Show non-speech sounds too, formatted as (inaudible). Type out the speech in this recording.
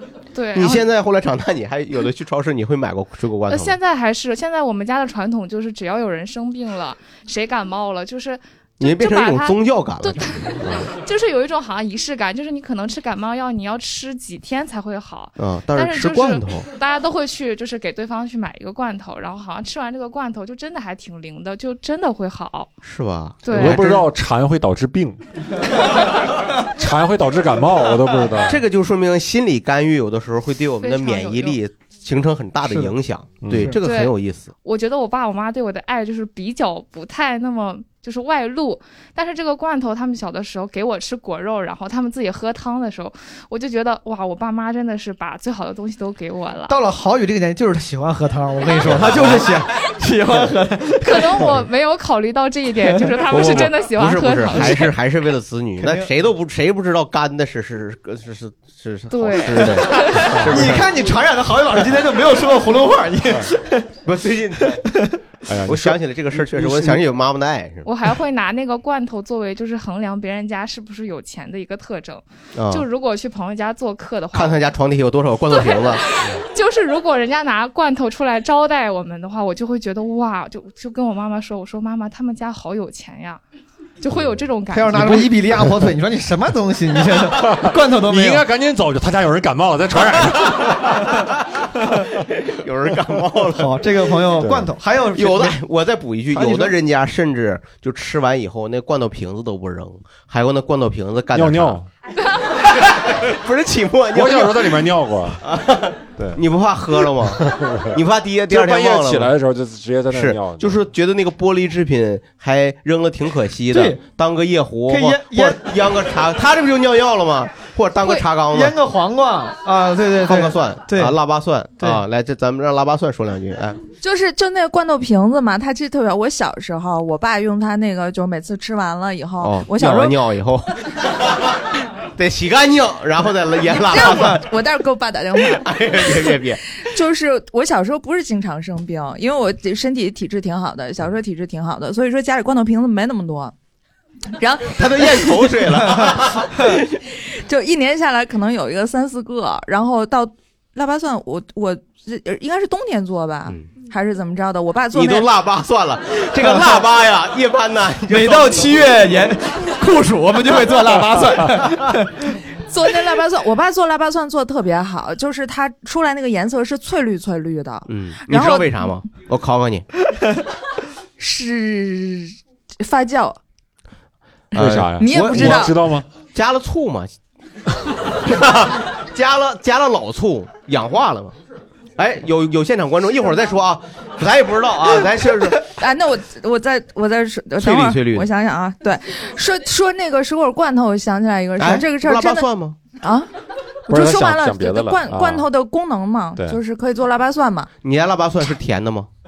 对，然你后现在后来长大，你还有的去超市，你会买过水果罐呃，头吗现？在还是现在我们家的传统就是，只要有人生病了，谁感冒了，就是你变成一种宗教感了对。就是有一种好像仪式感，就是你可能吃感冒药，你要吃几天才会好。啊，但但是是就吃是罐头，大家都会去，就是给对方去买一个罐头，然后好像吃完这个罐头就真的还挺灵的，就真的会好。是吧？对我都不知道馋会导 (laughs) 致病，馋会导致感冒，我都不知道。这个就说明心理干预有的时候会对我们的免疫力形成很大的影响。是的对，嗯这个很对有意思。我觉得我爸我妈对我的爱就是比较不太那么就是外露，但是这个罐头他们小的时候给我吃果肉，然后他们自己喝汤的时候，我就觉得哇，我爸妈真的是把最好的东西都给我了。到了郝宇这个年纪，就是喜欢喝汤。我跟你说， (laughs) 他就是 (laughs) 喜喜欢呃喝汤。可能我没有考虑到这一 (laughs) 点，就是他们是真的喜不欢是不喝是，汤。(laughs) 还是还是为了子女。肯那定谁都不谁不知道干的是是是是是是好对吃的。 (laughs) 你看你传染的郝宇老师今天就没有说过葫芦 (laughs) 画，你我最 (laughs) 近哎呀，我想起来这个事儿，确实我想起有妈妈的爱是吧？我还会拿那个罐头作为就是衡量别人家是不是有钱的一个特征。啊就如果去朋友家做客的话，看他家床底下有多少罐头瓶子，就是如果人家拿罐头出来招待我们的话，我就会觉得哇，就就跟我妈妈说，我说妈妈他们家好有钱呀，就会有这种感他要是觉。拿什么伊比利亚 (laughs) 火腿，你说你什么东西？你 (laughs) 这罐头都你没应有该。赶紧走，就他家有人感冒了，再传染上。 (laughs) (laughs) 有人感冒了。好，这个朋友罐头还有有的，我再补一句，啊你有说的人家甚至就吃完以后，那罐头瓶子都不扔，还有那罐头瓶子干尿点啥尿，， (laughs) 不是起沫尿我小时尿候。在里面 (laughs) 尿过，你不怕喝了吗？ (laughs) 你不怕第一第就二是半天夜忘了起来吗？的时候就直 (laughs) 接在那儿是尿，，就是觉得那个玻璃制品还扔了挺可惜的对，当个夜壶可或以或腌腌者秧个茶，他这不就尿尿了吗？或者当个会茶缸腌子，个黄瓜啊，对对放个对，蒜，对啊，腊八蒜对啊，来，这咱们让腊八蒜说两句，哎，就是就那个罐头瓶子嘛，它其实特别。我小时候，我爸用它那个，就是每次吃完了以后，哦，我小时尿候完尿以后 (laughs) 得洗干净，然后再腌腊八让 (laughs) 蒜。我我待会儿给我爸打电话。 (laughs) 哎呀，别别别，就是我小时候不是经常生病，因为我身体体质挺好的，小时候体质挺好的，所以说家里罐头瓶子没那么多。然 (laughs) 后他都咽口水了。 (laughs) (laughs) 就一年下来可能有一个三四个，然后到腊八蒜，我我呃应该是冬天做吧，嗯还是怎么着的？我爸做你那都腊八蒜了，这个腊八 (laughs) 呀，一般呢，每到七月炎酷暑，我们就会做腊八蒜。做那腊八蒜，我爸做腊八蒜做的特别好，就是它出来那个颜色是翠绿翠绿的， (laughs) 嗯，你然知道后为啥吗？我考考你， (laughs) 是发酵，为啥呀？你也我不知道我知道吗？呃加了 (laughs) 醋嘛，加了加了老醋，氧化了嘛。哎，有有现场观众，一会儿再说啊，咱也不知道啊，咱就是啊，那我我再我再说，等翠绿会儿翠绿我想想啊，对，说说那个水果罐头，我想起来一个事哎儿，这个事儿胡真萝卜的算吗？啊，不我是就说他想完了想别的了罐啊罐头的功能嘛对，就是可以做腊八蒜嘛，你家腊八蒜是甜的吗？